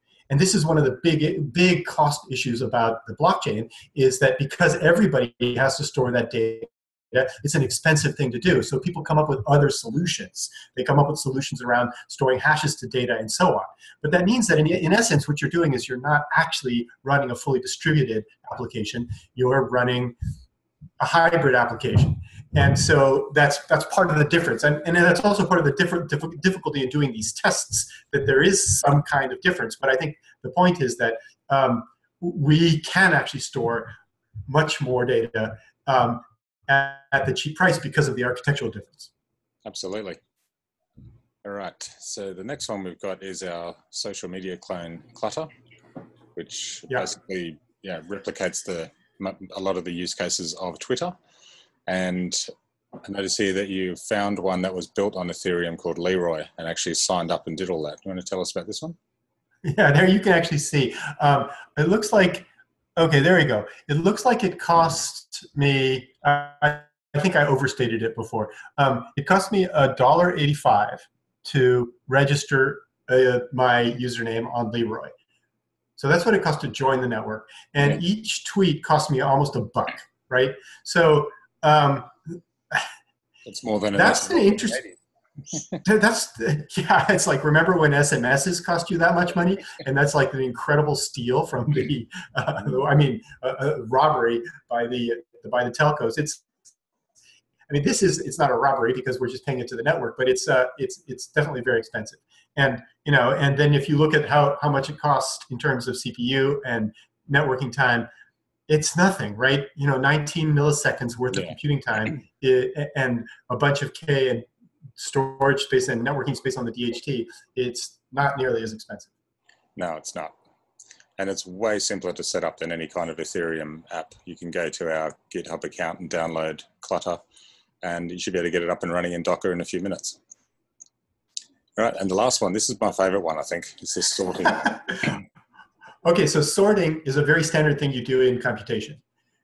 And this is one of the big, big cost issues about the blockchain is that because everybody has to store that data, it's an expensive thing to do. So people come up with other solutions. They come up with solutions around storing hashes to data and so on. But that means that in, in essence, what you're doing is you're not actually running a fully distributed application. You're running a hybrid application. And so that's that's part of the difference, and, and that's also part of the different difficulty in doing these tests. That there is some kind of difference, but I think the point is that um, we can actually store much more data um, at, at the cheap price because of the architectural difference. Absolutely. All right. So the next one we've got is our social media clone Clutter, which yeah. basically yeah replicates the a lot of the use cases of Twitter. And I notice here that you found one that was built on Ethereum called Leeroy and actually signed up and did all that. You want to tell us about this one? Yeah, there you can actually see. Um, it looks like, okay, there you go. It looks like it cost me, I, I think I overstated it before. Um, it cost me a dollar eighty-five to register uh, my username on Leeroy. So that's what it costs to join the network. And each tweet cost me almost a buck, right? So um, it's more than that's an interesting. that's yeah it's like remember when sms's cost you that much money? And that's like an incredible steal from the uh, i mean uh, uh, robbery by the by the telcos. It's i mean this is it's not a robbery because we're just paying it to the network but it's uh it's it's definitely very expensive. And you know and then if you look at how how much it costs in terms of cpu and networking time it's nothing, right? You know, 19 milliseconds worth yeah. of computing time and a bunch of K and storage space and networking space on the DHT. It's not nearly as expensive. No, it's not. And it's way simpler to set up than any kind of Ethereum app. You can go to our GitHub account and download Clutter, and you should be able to get it up and running in Docker in a few minutes. All right, and the last one, this is my favorite one, I think. This sorting. Okay, so sorting is a very standard thing you do in computation,